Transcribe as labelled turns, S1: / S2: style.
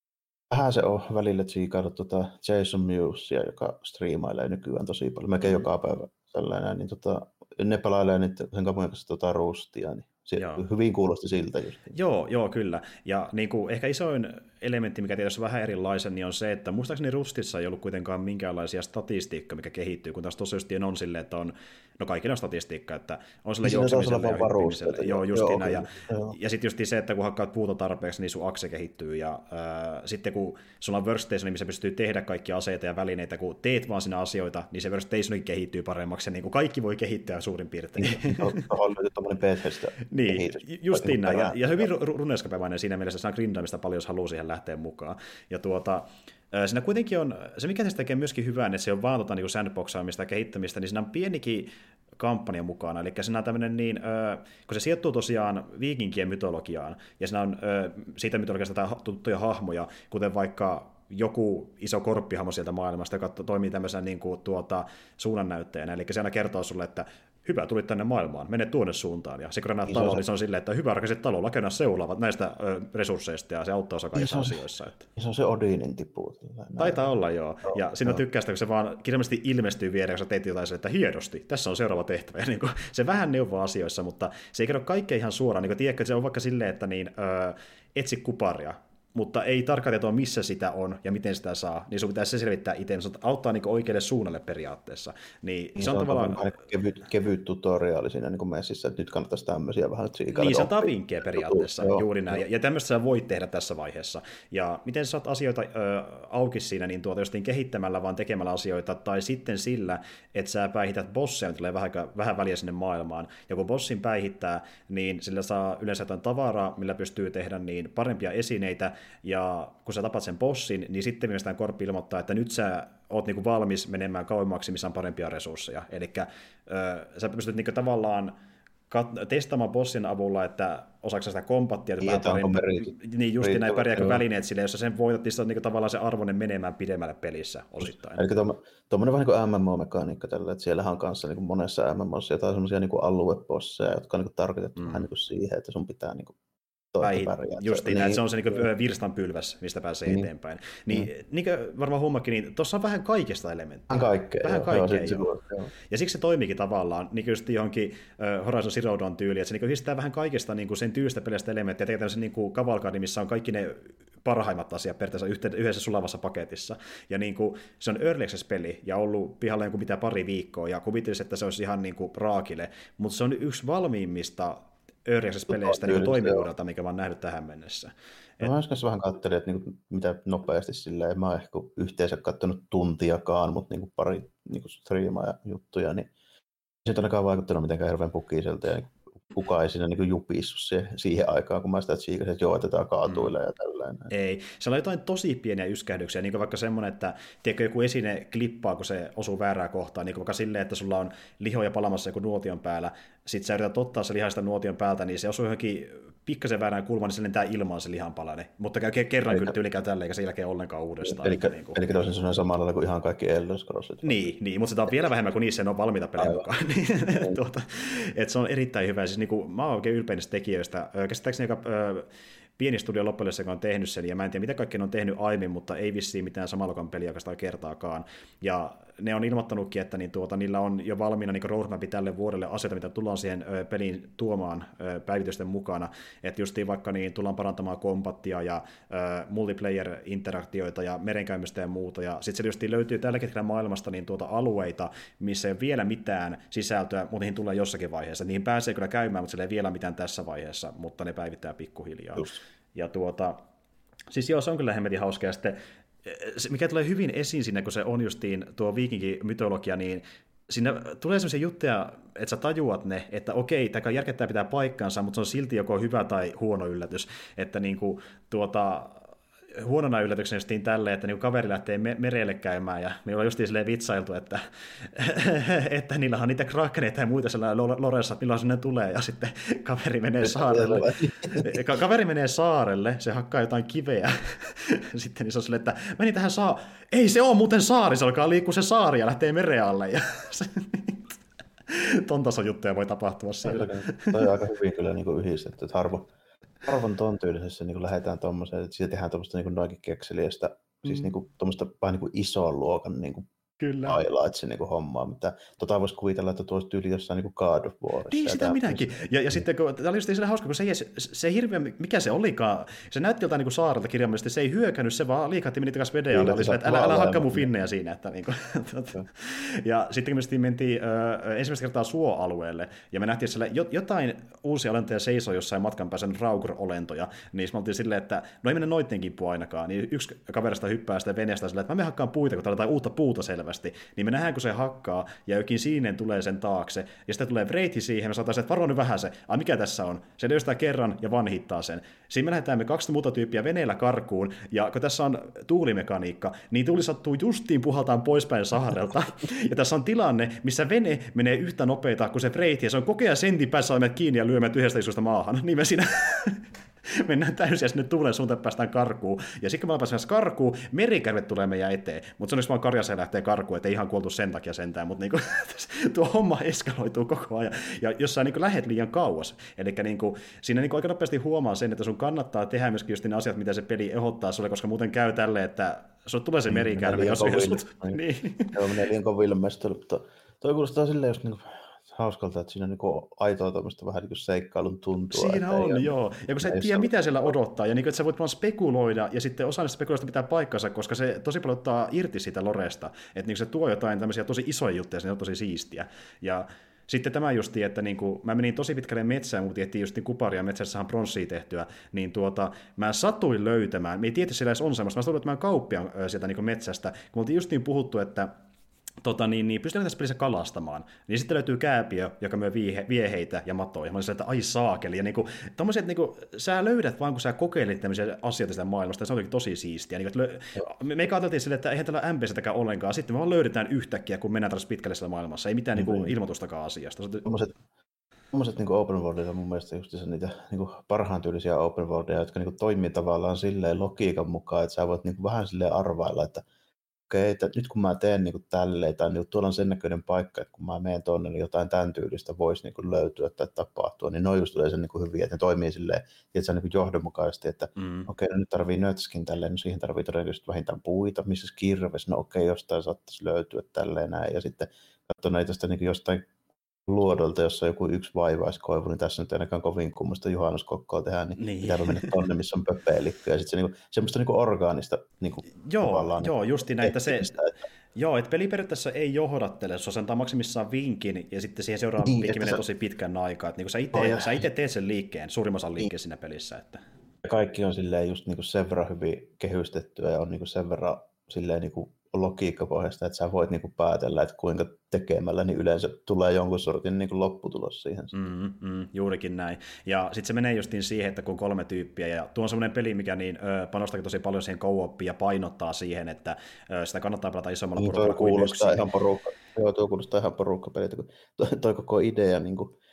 S1: vähän se on välillä tsiikailut tuota Jason Musea, joka striimailee nykyään tosi paljon, melkein mm. joka päivä sellainen, niin tota, ne pelailee nyt sen kaupungin kanssa tota Roostia, niin se joo. hyvin kuulosti siltä. Just.
S2: Joo, joo, kyllä. Ja niin kuin, ehkä isoin elementti, mikä tietysti on vähän erilaisen, niin on se, että muistaakseni Rustissa ei ollut kuitenkaan minkäänlaisia statistiikkaa, mikä kehittyy, kun taas tosiaan on silleen, että on, no kaikilla on statistiikka, että on sille niin juoksemiselle ja hyppimiselle. Joo, justiin näin. Ja, ja sitten just se, että kun hakkaat puuta tarpeeksi, niin sun akse kehittyy. Ja äh, sitten kun sulla on workstation, missä pystyy tehdä kaikki aseita ja välineitä, kun teet vaan sinä asioita, niin se workstationkin kehittyy paremmaksi, ja niin kuin kaikki voi kehittää suurin piirtein.
S1: Niin, on tuommoinen
S2: Niin, justiin näin. Ja, ja hyvin runeskapevainen siinä mielessä, että saa grindaamista paljon, jos haluaa siihen lähteä mukaan. Ja tuota, Siinä kuitenkin on, se mikä tästä tekee myöskin hyvää, että se on vaan tota, niin sandboxaamista ja kehittämistä, niin siinä on pienikin kampanja mukana. Eli siinä on tämmöinen niin, kun se sijoittuu tosiaan viikinkien mytologiaan, ja siinä on siitä mytologiasta tuttuja hahmoja, kuten vaikka joku iso korppihamo sieltä maailmasta, joka toimii tämmöisenä niin kuin, tuota, suunnannäyttäjänä. Eli se aina kertoo sulle, että hyvä, tulit tänne maailmaan, mene tuonne suuntaan. Ja se kun näet talo, niin se on silleen, että hyvä rakaiset talo, lakena seulaavat näistä ö, resursseista, ja se auttaa osa kaikissa asioissa. Että.
S1: Se on se Odinin tipu.
S2: Taitaa olla, joo. joo ja sinä tykkää sitä, kun se vaan kirjallisesti ilmestyy viereen, kun sä teet jotain sille, että hienosti, tässä on seuraava tehtävä. Ja niin kuin, se vähän neuvoo asioissa, mutta se ei kerro kaikkea ihan suoraan. Niin kuin, tiedätkö, että se on vaikka silleen, että niin, ö, etsi kuparia, mutta ei tarkkaan tietoa, missä sitä on ja miten sitä saa, niin sun pitäisi se selvittää itse, niin auttaa niin oikealle suunnalle periaatteessa. Niin, niin se on, on tavallaan...
S1: Kevyt, kevyt tutoriaali siinä niin messissä, että nyt kannattaisi tämmöisiä vähän tsiikailla.
S2: Niin, se vinkkejä periaatteessa, joo, juuri näin. Ja, ja tämmöistä sä voit tehdä tässä vaiheessa. Ja miten sä saat asioita ö, auki siinä, niin tuota jostain kehittämällä, vaan tekemällä asioita, tai sitten sillä, että sä päihität bosseja, tulee vähän, vähän väliä sinne maailmaan. Ja kun bossin päihittää, niin sillä saa yleensä jotain tavaraa, millä pystyy tehdä niin parempia esineitä, ja kun sä tapat sen bossin, niin sitten viimeistään korppi ilmoittaa, että nyt sä oot niinku valmis menemään kauemmaksi, missä on parempia resursseja. Eli sä pystyt niinku tavallaan kat- testaamaan bossin avulla, että osaako sitä kompattia,
S1: että niin, parin,
S2: niin justi näin pärjääkö välineet sille, jossa sen voitat, niin se on niin tavallaan se arvoinen menemään pidemmälle pelissä osittain.
S1: Eli tuommoinen vähän niin kuin MMO-mekaniikka tällä, että siellähän on kanssa niin kuin monessa MMOssa jotain semmoisia niin aluebosseja, jotka on niin tarkoitettu mm. vähän niin kuin siihen, että sun pitää niin kuin
S2: päin, justiin, niin, että se on se niin niin. virstanpylväs, mistä pääsee niin. eteenpäin. Niin, niin. niin kuin varmaan huomakin, niin tuossa on vähän kaikesta elementtiä.
S1: Vähän kaikkea.
S2: Vähän kaikkea, joo, joo. joo. Ja siksi se toimikin tavallaan, niin kuin just johonkin uh, Horizon Zero Dawn tyyliin, että se niin yhdistää vähän kaikesta niin kuin sen tyylistä pelistä elementtiä, ja tekee tämmöisen niin kavalkaadin, missä on kaikki ne parhaimmat asiat periaatteessa yhdessä sulavassa paketissa. Ja niin kuin, se on Early peli ja ollut pihalla joku mitä pari viikkoa, ja kuvittelisi, että se olisi ihan niin kuin raakille, mutta se on yksi valmiimmista peleistä niin toimivuudelta, mikä mä oon nähnyt tähän mennessä.
S1: Et... Mä äsken vähän katselin, että niinku, mitä nopeasti silleen, mä oon ehkä yhteensä katsonut tuntiakaan, mutta niinku pari niinku striimaa ja juttuja, niin se ei ainakaan vaikuttanut mitenkään hirveän pukiselta ja kukaan ei siinä niin jupissu se, siihen aikaan, kun mä sitä tsiikasin, että joo, tätä kaatuilee mm. ja tällainen.
S2: Ei, se on jotain tosi pieniä yskähdyksiä, niin kuin vaikka semmoinen, että tiedätkö, joku esine klippaa, kun se osuu väärää kohtaan, niin kuin vaikka silleen, että sulla on lihoja palamassa joku nuotion päällä, sit sä yrität ottaa se lihaista nuotion päältä, niin se osuu johonkin pikkasen väärään kulmaan, niin se lentää ilmaan se lihanpalane. Mutta käy kerran eli, kyllä tyylikään tälle, eikä sen jälkeen ollenkaan uudestaan.
S1: Eli, eli, niin kuin... eli toisin sanoen samalla lailla kuin ihan kaikki Elder Scrollsit.
S2: Niin, niin, mutta sitä on vielä vähemmän kuin niissä ne on valmiita pelejä mukaan. niin, tuota, että se on erittäin hyvä. Siis niin kuin, mä oon oikein ylpeä tekijöistä. Käsittääkseni aika pieni studio loppujen joka on tehnyt sen, ja mä en tiedä mitä kaikki on tehnyt aiemmin, mutta ei vissiin mitään samaluokan peliä oikeastaan kertaakaan. Ja ne on ilmoittanutkin, että niin tuota, niillä on jo valmiina niin roadmap tälle vuodelle asioita, mitä tullaan siihen ö, peliin tuomaan ö, päivitysten mukana. Että justiin vaikka niin tullaan parantamaan kompattia ja ö, multiplayer-interaktioita ja merenkäymistä ja muuta. Ja sitten se justiin löytyy tällä hetkellä maailmasta niin tuota alueita, missä ei ole vielä mitään sisältöä, mutta niihin tulee jossakin vaiheessa. Niihin pääsee kyllä käymään, mutta se ei vielä mitään tässä vaiheessa, mutta ne päivittää pikkuhiljaa. Just. Ja tuota, Siis joo, se on kyllä hemmetin hauska. Ja sitten se, mikä tulee hyvin esiin siinä, kun se on justiin tuo viikinki-mytologia, niin siinä tulee sellaisia juttuja, että sä tajuat ne, että okei, tämä järkettää pitää paikkansa, mutta se on silti joko hyvä tai huono yllätys. Että niin kuin, tuota, huonona yllätyksenä justiin tälleen, että niin kaveri lähtee me- merelle käymään ja me ollaan justiin silleen vitsailtu, että, että niillä on niitä krakeneita ja muita sellainen loressa, että milloin sinne tulee ja sitten kaveri menee saarelle. Ka- kaveri menee saarelle, se hakkaa jotain kiveä. sitten niin se on silleen, että meni tähän saa, ei se on muuten saari, se alkaa liikkua se saari ja lähtee mereen alle. Ja ton tason juttuja voi tapahtua siellä.
S1: Toi on aika hyvin kyllä niin yhdistetty, että harvo, harvoin ton tyylisessä niin lähdetään tuommoiseen, että siitä tehdään tuommoista niin noikin kekseliästä, siis mm. siis niin tuommoista vähän niin ison luokan niin kuin Kyllä. highlights niin kuin hommaa, mitä tota voisi kuvitella, että tuossa tyyli jossain niin kuin God of War.
S2: Niin, sitä minäkin. Ja, ja sitten kun, tämä oli just hauska, kun se, se, se hirveä, mikä se olikaan, se näytti jotain niin saarelta kirjaimellisesti, se ei hyökännyt, se vaan liikatti meni takaisin veden alle, että älä, älä hakka mun finnejä siinä. Että, niin kuin, tuota. ja sitten kun me mentiin ö, ensimmäistä kertaa suoalueelle, ja me nähtiin siellä jotain uusia olentoja seisoo jossain matkan päässä, Raugur-olentoja, niin me oltiin silleen, että no ei mennä noitten kimppuun ainakaan, niin yksi kaverista hyppää sitä veneestä silleen, että mä me hakkaan puita, kun täällä on jotain uutta puuta selvä selvästi, niin me nähdään, kun se hakkaa, ja jokin siinen tulee sen taakse, ja sitten tulee vreiti siihen, me saataisiin, että varo nyt vähän se, ai mikä tässä on? Se löytää kerran ja vanhittaa sen. Siinä me lähdetään me kaksi muuta tyyppiä veneellä karkuun, ja kun tässä on tuulimekaniikka, niin tuuli sattuu justiin puhaltaan poispäin saarelta, ja tässä on tilanne, missä vene menee yhtä nopeita kuin se vreiti, ja se on kokea sentin päässä kiinni ja lyömät yhdestä isusta maahan, niin me siinä mennään täysin sinne tuulen suuntaan päästään karkuun. Ja sitten kun me päästään karkuun, merikärvet tulee meidän eteen. Mutta se on vaan karjassa lähtee karkuun, ettei ihan kuoltu sen takia sentään, mutta niinku, tuo homma eskaloituu koko ajan. Ja jos sä niinku lähet liian kauas, eli niinku, siinä niinku aika nopeasti huomaa sen, että sun kannattaa tehdä myöskin just ne asiat, mitä se peli ehdottaa sulle, koska muuten käy tälleen, että sulle tulee se niin, merikärve, jos yhdessä...
S1: Niin. Joo, menee liian koville mutta toi kuulostaa silleen, jos niinku hauskalta, että siinä on niin aitoa tämmöistä vähän niin seikkailun tuntua.
S2: Siinä on, ole, joo. Ja kun sä et tiedä, mitä siellä odottaa, ja niin kuin, että sä voit vaan spekuloida, ja sitten osa näistä spekuloista pitää paikkansa, koska se tosi paljon ottaa irti siitä loresta. Että niin se tuo jotain tämmöisiä tosi isoja juttuja, se on tosi siistiä. Ja sitten tämä justi, että niin kuin, mä menin tosi pitkälle metsään, mutta tiettiin just niin kuparia, metsässä on pronssia tehtyä, niin tuota, mä satuin löytämään, me ei tiedä, sillä edes on semmoista, mä satuin löytämään kauppian sieltä niin metsästä, kun me oltiin just niin puhuttu, että tota, niin, niin pystytään tässä pelissä kalastamaan. Niin sitten löytyy kääpiö, joka myö vie, vie heitä ja matoja. Mä olisin, että ai saakeli. Ja niinku, tommoset, niinku, sä löydät vaan, kun sä kokeilit tämmöisiä asioita sitä maailmasta, ja se on tosi siistiä. Niin, lö... me, me katsottiin sille, että eihän tällä MPCtäkään ollenkaan. Sitten me vaan löydetään yhtäkkiä, kun mennään tällaisessa pitkälle siellä maailmassa. Ei mitään mm-hmm. niinku, ilmoitustakaan asiasta.
S1: Tommoset, Tuommoiset niin open worldit on mun mielestä just niitä niin parhaan tyylisiä open worldia, jotka niin toimii tavallaan silleen logiikan mukaan, että sä voit niin vähän silleen arvailla, että okei, että nyt kun mä teen niin tälleen, tai niin tuolla on sen näköinen paikka, että kun mä menen tuonne, niin jotain tämän tyylistä voisi niin löytyä tai tapahtua, niin noin just tulee sen niin hyviä, että ne toimii silleen, että se on niin johdonmukaisesti, että mm. okei, no nyt tarvii nötskin tälleen, no siihen tarvii todennäköisesti vähintään puita, missä kirves, no okei, jostain saattaisi löytyä tälleen näin, ja sitten katsoa näitä tästä niin jostain luodolta, jossa on joku yksi vaivaiskoivu, niin tässä nyt ainakaan kovin kummasta juhannuskokkoa tehdään, niin, niin. pitää mennä tonne, missä on pöpelikköä. Ja sitten se niinku, semmoista niinku orgaanista niinku,
S2: joo, joo, justi näitä se, että... Joo, että peli periaatteessa ei johdattele, se antaa maksimissaan vinkin, ja sitten siihen seuraava niin, vinkki menee se... tosi pitkän aikaa. Että niin sä itse, oh, sä teet sen liikkeen, suurimman osan liikkeen niin. siinä pelissä. Että...
S1: Kaikki on silleen just niinku sen verran hyvin kehystettyä, ja on niinku sen verran silleen niinku logiikkapohjasta, että sä voit niinku päätellä, että kuinka tekemällä, niin yleensä tulee jonkun sortin niinku lopputulos siihen.
S2: Mm, mm, juurikin näin. Ja sitten se menee justiin siihen, että kun kolme tyyppiä, ja tuo on semmoinen peli, mikä niin, ö, panostakin tosi paljon siihen co ja painottaa siihen, että ö, sitä kannattaa pelata isommalla niin, porukalla kuin
S1: yksin. Ihan porukka, joo, tuo kuulostaa ihan pelit, kun toi, toi koko idea niin kuin,